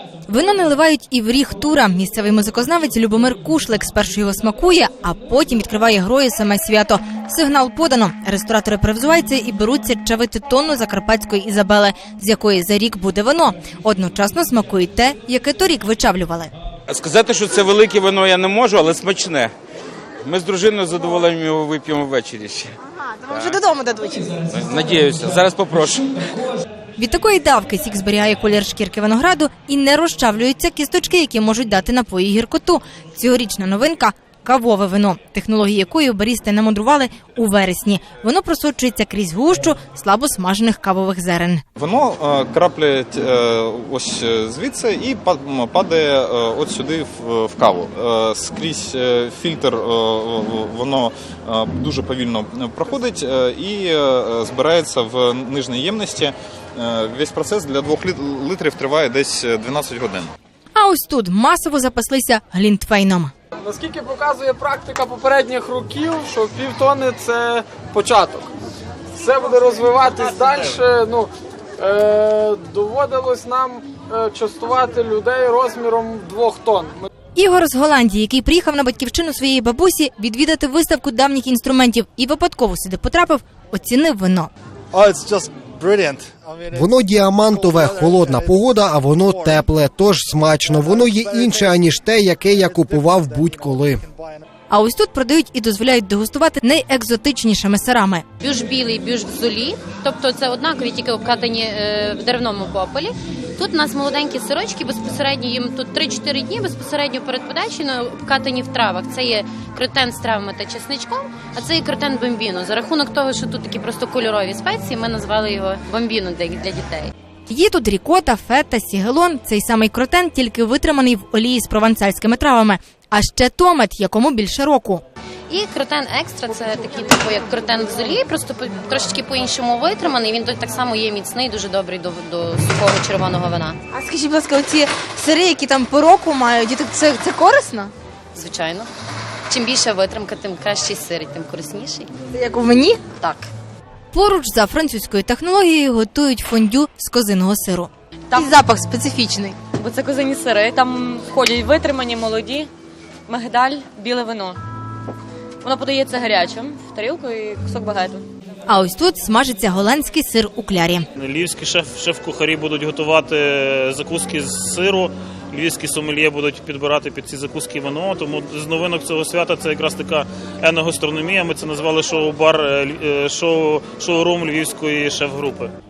Вино наливають і в ріг тура. Місцевий музикознавець Любомир Кушлик спершу його смакує, а потім відкриває грою саме свято. Сигнал подано. Ресторатори привзуваються і беруться чавити тонну закарпатської Ізабели, з якої за рік буде вино. Одночасно смакують те, яке торік вичавлювали. Сказати, що це велике вино я не можу, але смачне. Ми з дружиною задоволенням його вип'ємо ввечері ще. Ага, то вам вже додому дадуть. Надіюся, зараз попрошу. Від такої давки сік зберігає колір шкірки винограду і не розчавлюються кісточки, які можуть дати напої гіркоту. Цьогорічна новинка кавове вино, технології якої барісти намудрували у вересні. Воно просочується крізь гущу слабо смажених кавових зерен. Воно е, краплять е, ось е, звідси і па- падає от сюди в, каву. Скрізь фільтр воно дуже повільно проходить і збирається в нижній ємності. Весь процес для двох літ- літрів триває десь 12 годин. А ось тут масово запаслися глінтвейном. Наскільки показує практика попередніх років, що півтони це початок. Все буде розвиватись далі. Ну, е, доводилось нам е, частувати людей розміром двох тонн. Ігор з Голландії, який приїхав на батьківщину своєї бабусі відвідати виставку давніх інструментів і випадково сюди потрапив, оцінив вино. Oh, it's just brilliant. I mean, Воно діамантове, холодна погода, а воно тепле, тож смачно. Воно є інше аніж те, яке я купував будь-коли. А ось тут продають і дозволяють дегустувати найекзотичнішими сирами. бюж білий, бюж в золі, тобто це однакові, тільки обкатані е, в деревному попелі. Тут у нас молоденькі сирочки, безпосередньо їм тут 3-4 дні безпосередньо перед подачею обкатані в травах. Це є кротен з травами та чесничком, а це є кротен бомбіно. За рахунок того, що тут такі просто кольорові спеції, ми назвали його бомбіно для дітей. Є тут рікота, фета, сігелон, цей самий кротен, тільки витриманий в олії з провансальськими травами. А ще томат, якому більше року. І кротен екстра це такий типу як кротен в золі, просто по- трошечки по-іншому витриманий. Він так само є міцний, дуже добрий до, до сухого червоного вина. А скажіть, будь ласка, оці сири, які там по року мають, це, це корисно? Звичайно. Чим більша витримка, тим кращий сир, і тим корисніший. Це як у мені? Так. Поруч за французькою технологією готують фондю з козиного сиру. Там і запах специфічний. бо це козині сири. Там входять витримані, молоді, мигдаль, біле вино. Воно подається гарячим в тарілку і кусок багету. А ось тут смажиться голландський сир у клярі. Львівські шеф, шеф-кухарі будуть готувати закуски з сиру. Львівські сомельє будуть підбирати під ці закуски вино. Тому з новинок цього свята це якраз така еногастрономія. Ми це назвали шоу-бар, е, е, шоу, шоурум львівської шеф-групи.